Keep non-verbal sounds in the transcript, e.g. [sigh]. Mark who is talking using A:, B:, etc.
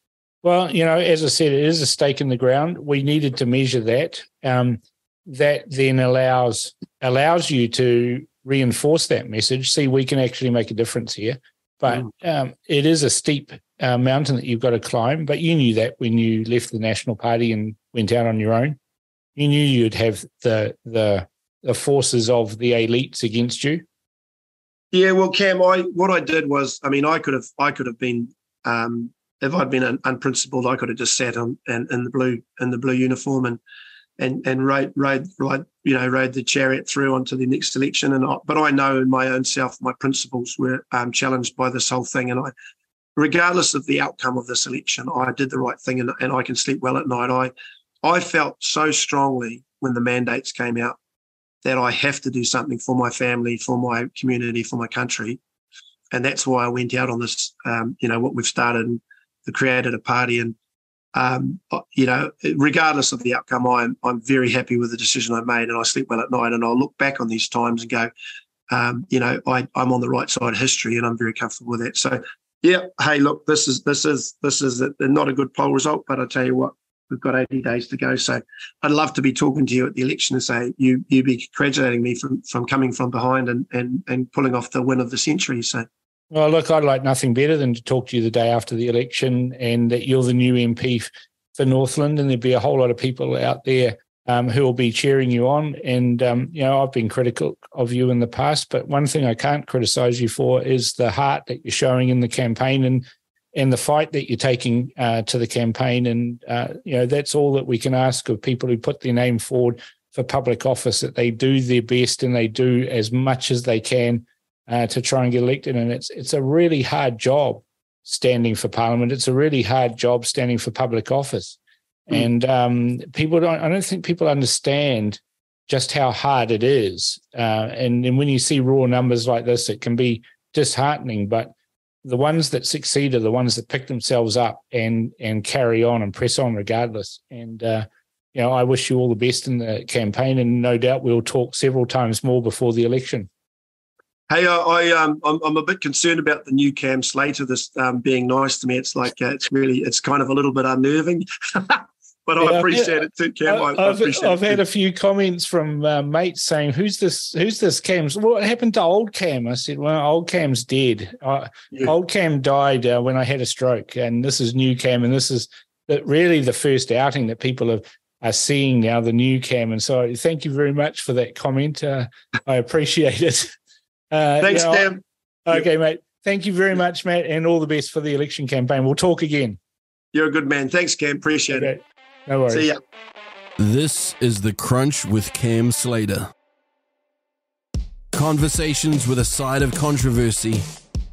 A: Well, you know, as I said, it is a stake in the ground. We needed to measure that. Um, that then allows allows you to reinforce that message. See, we can actually make a difference here. But mm. um, it is a steep uh, mountain that you've got to climb. But you knew that when you left the National Party and went out on your own. You knew you'd have the the the forces of the elites against you.
B: Yeah, well, Cam, I what I did was, I mean, I could have I could have been um, if I'd been un- unprincipled, I could have just sat on and in the blue in the blue uniform and and and rode rode ride you know rode the chariot through onto the next election. And I, but I know in my own self, my principles were um, challenged by this whole thing, and I, regardless of the outcome of this election, I did the right thing, and, and I can sleep well at night. I I felt so strongly when the mandates came out that I have to do something for my family, for my community, for my country, and that's why I went out on this. Um, you know what we've started and created a party and um, you know, regardless of the outcome, I'm I'm very happy with the decision I made, and I sleep well at night. And I'll look back on these times and go, um, you know, I, I'm on the right side of history, and I'm very comfortable with that. So, yeah, hey, look, this is this is this is a, not a good poll result, but I tell you what, we've got 80 days to go. So, I'd love to be talking to you at the election and say you you be congratulating me from from coming from behind and and and pulling off the win of the century. So.
A: Well, look, I'd like nothing better than to talk to you the day after the election and that you're the new MP for Northland, and there'd be a whole lot of people out there um, who will be cheering you on. And, um, you know, I've been critical of you in the past, but one thing I can't criticize you for is the heart that you're showing in the campaign and and the fight that you're taking uh, to the campaign. And, uh, you know, that's all that we can ask of people who put their name forward for public office, that they do their best and they do as much as they can uh, to try and get elected. And it's it's a really hard job standing for parliament. It's a really hard job standing for public office. Mm. And um, people don't. I don't think people understand just how hard it is. Uh, and, and when you see raw numbers like this, it can be disheartening. But the ones that succeed are the ones that pick themselves up and and carry on and press on regardless. And uh, you know, I wish you all the best in the campaign, and no doubt we'll talk several times more before the election.
B: Hey, I, I um, I'm, I'm, a bit concerned about the new Cam Slater. This um, being nice to me, it's like uh, it's really, it's kind of a little bit unnerving. [laughs] but yeah, I appreciate it too, Cam. I,
A: I've, I've had a few comments from uh, mates saying, "Who's this? Who's this Cam? What happened to old Cam?" I said, "Well, old Cam's dead. yeah. Old Cam died uh, when I had a stroke, and this is new Cam, and this is the, really the first outing that people have." Are seeing now the new Cam, and so thank you very much for that comment. Uh, I appreciate it. [laughs]
B: Uh, Thanks, you know, Tim.
A: Okay, yep. mate. Thank you very much, Matt, and all the best for the election campaign. We'll talk again.
B: You're a good man. Thanks, Cam. Appreciate okay. it.
A: No worries.
B: See ya.
C: This is The Crunch with Cam Slater. Conversations with a side of controversy